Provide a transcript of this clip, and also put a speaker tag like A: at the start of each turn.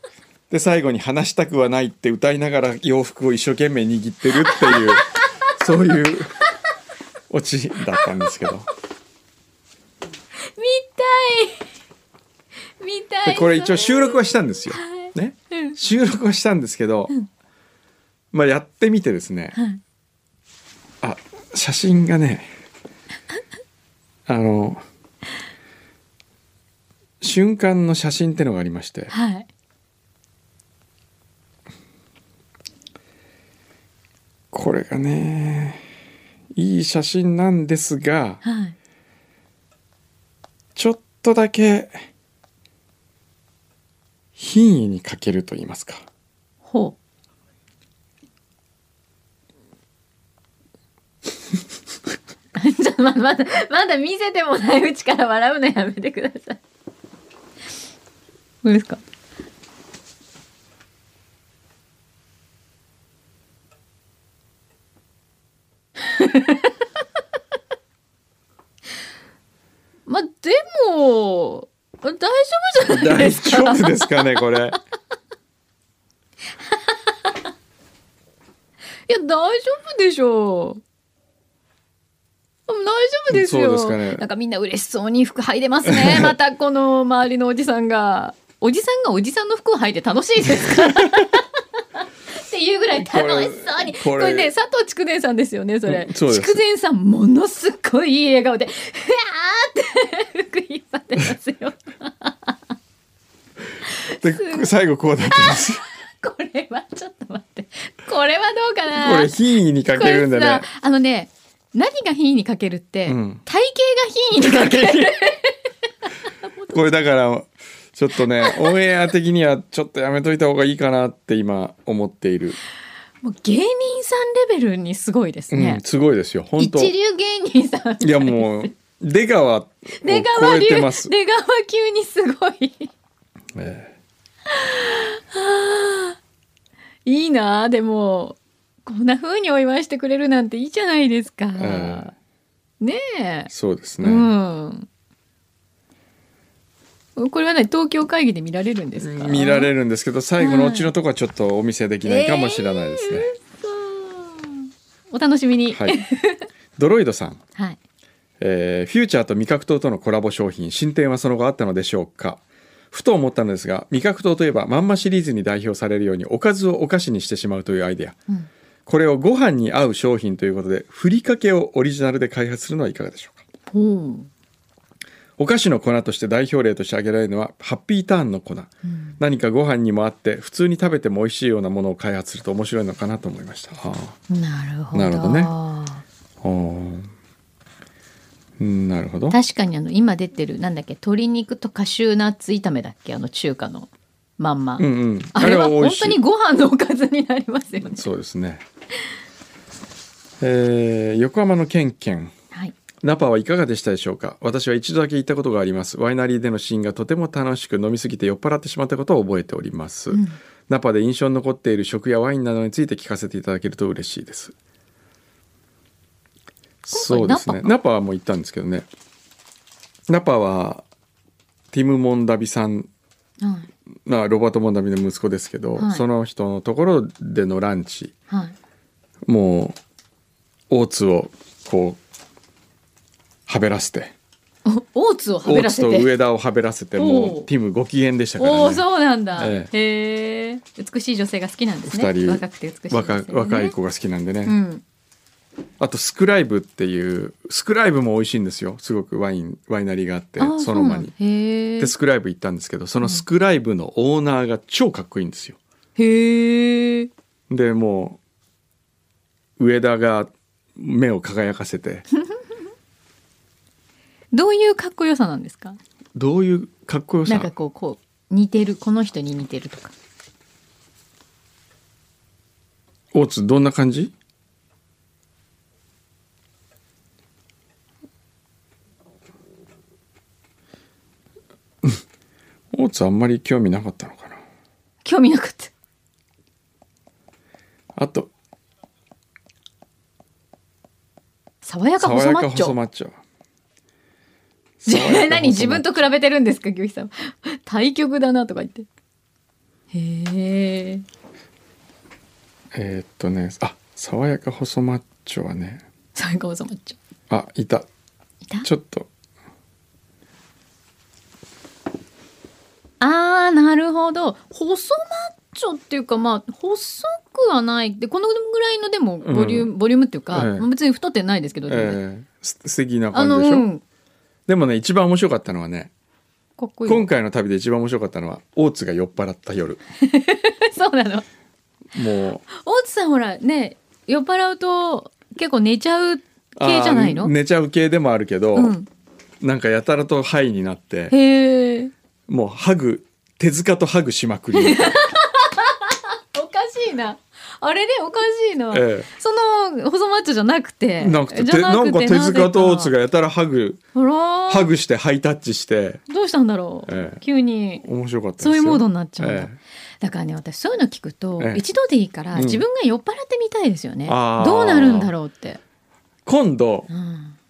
A: で最後に「話したくはない」って歌いながら洋服を一生懸命握ってるっていうそういうオチだったんですけど
B: 見たい見た
A: で
B: い
A: これ一応
B: そ
A: 収録はしたんですよ。ね、
B: うん
A: 収録はしたんですけど、まあやってみてですね、
B: はい
A: あ写真がねあの瞬間の写真ってのがありまして
B: はい
A: これがねいい写真なんですが
B: はい。
A: ちょっとだけ品位に欠けると言いますか
B: ほう。 ちょっとまだまだまだ見せてもないうちから笑うのやめてください。どうですか。 まあでも大丈夫じゃない
A: 大
B: ですか。
A: 丈夫ですかねこれ
B: いや大丈夫でしょう。でも大丈夫ですよ。
A: そうですかね
B: なんかみんな嬉しそうに服履いてますね。 またこの周りのおじさんが、おじさんがおじさんの服を履いて楽しいですか。 っていうぐらい楽しそうに。こ
A: これこ
B: れ
A: れ
B: ね佐藤筑前さんですよねそれ。
A: うんそうです
B: 筑前さんものすごいいい笑顔で、ふわーって服引っ張ってますよ。
A: で最後こうなってます
B: これはちょっと待って。これはどうかな。
A: これ品位に欠
B: こ
A: け
B: れ
A: るんだね
B: さあのね何が品位にかけるって、
A: うん
B: 体型が品位にかける
A: これだからちょっとねオンエア的にはちょっとやめといた方がいいかなって今思っている、
B: もう芸人さんレベルにすごいです
A: うん
B: ね、
A: すごいですよ本
B: 一
A: 当 い
B: 流芸人さん
A: やも う出川を超
B: 出川
A: え
B: 流
A: て
B: 出
A: ま
B: 川
A: す、
B: 級にすごい
A: え
B: いいなあでもこんな風にお祝いしてくれるなんていいじゃないですか、
A: ええ
B: ねえ
A: えそうですね、
B: うんこれはね東京会議で見られるんですか
A: 見られるんですけど最後のうちのとこはちょっとお見せできないかもしれないですね、
B: お楽しみに
A: はいドロイドさん、
B: はい
A: えーフューチャーと味覚糖とのコラボ商品進展はその後あったのでしょうかふと思ったのですが味覚糖といえばまんまシリーズに代表されるようにおかずをお菓子にしてしまうというアイデア、
B: ん
A: これをご飯に合う商品ということでふりかけをオリジナルで開発するのはいかがでしょうか
B: ほう
A: お菓子の粉として代表例として挙げられるのはハッピーターンの粉、何かご飯にもあって普通に食べても美味しいようなものを開発すると面白いのかなと思いましたあ
B: なるほど
A: なるほどねあうんなるほど
B: 確かにあの今出てるなんだっけ鶏肉とカシューナッツ炒めだっけあの中華のまんま、
A: うんうん
B: あれは
A: 美
B: 本
A: 味しい
B: 当にご飯のおかずになりますよね
A: そうですねえー横浜のケンケン
B: はい
A: ナパはいかがでしたでしょうか私は一度だけ行ったことがありますワイナリーでのシーンがとても楽しく飲みすぎて酔っ払ってしまったことを覚えております、ナパで印象に残っている食やワインなどについて聞かせていただけると嬉しいですそうですね
B: ナパか
A: ナパはもう行ったんですけどねナパはティム・モンダビさん
B: はい
A: まあロバート・モンダビの息子ですけど、
B: はい
A: その人のところでのランチ
B: はい
A: もうオーツをこうはべらせて
B: おオーツをは
A: オ
B: べ
A: ー
B: ら
A: ツ
B: せ
A: と
B: て
A: 上田をはべらせて
B: お
A: も
B: う
A: うティムご機嫌でしたから
B: おおー
A: ね
B: そうなんだ、
A: え
B: へえ美しい女性が好きなんです
A: お
B: ね
A: 二人
B: 若くて美しい女性
A: 若
B: ね、
A: 若い子が好きなんでね、
B: うん
A: あとスクライブっていうスクライブも美味しいんですよすごくワインワイナリーがあって
B: あー
A: その場に
B: うなんへえ
A: でスクライブ行ったんですけどそのスクライブのオーナーが超かっこいいんですよ
B: へえ
A: でもう上田が目を輝かせて
B: どういうかっこよさなんですか
A: どういうかっこよ
B: な
A: さ
B: んかこうこう似てるこの人に似てるとか
A: 大津どんな感じうん大津あんまり興味なかったのかな
B: 興味なかった
A: あと
B: 爽やか
A: 爽
B: 細
A: や
B: マ
A: か
B: ッチ
A: 細
B: ョ
A: マッチョ
B: 何自分と比べてるんですか牛肥さん 対局だなとか言ってへえ
A: えーっとねあ爽やか細マッチョはね
B: 爽やか細マッチョ
A: あいた
B: いた
A: ちょっと
B: あーなるほど細マッチョっていうかまあ細くはないでこのぐらいのでもボリューム、ボリュームっていうか、
A: ええ
B: まあ別に太ってないですけど、
A: え
B: 全然
A: ー、す素敵な
B: あ
A: 感
B: の
A: じでし
B: う
A: ょ、
B: ん
A: でもね一番面白かったのはね
B: かっこい
A: 今
B: い
A: 回の旅で一番面白かったのは大津が酔っ払った夜
B: そうなの
A: もう
B: 大津さんほらね酔っ払うと結構寝ちゃう系じゃな
A: あ
B: い
A: ー
B: の
A: 寝ちゃう系でもあるけど、
B: うん。
A: なんかやたらとハイになって
B: へえ。
A: もうハグ手塚とハグしまく り、
B: おかしいな。あれね、おかしいな。
A: え
B: その、細マッチョじゃなくて。
A: え、なんかて
B: じゃ
A: なんか手塚と大津
B: が。
A: がやたらハグ
B: あら
A: ハグしてハイタッチして
B: どうしたんだろう、
A: ええ
B: 急に。
A: 面白かったですよ
B: そういうモードになっちゃうんだ。
A: ええ
B: だからね、私そういうの聞くと、
A: ええ
B: 一度でいいから、
A: うん
B: 自分が酔っ払ってみたいですよね。
A: あー
B: どうなるんだろうって。
A: 今度
B: うん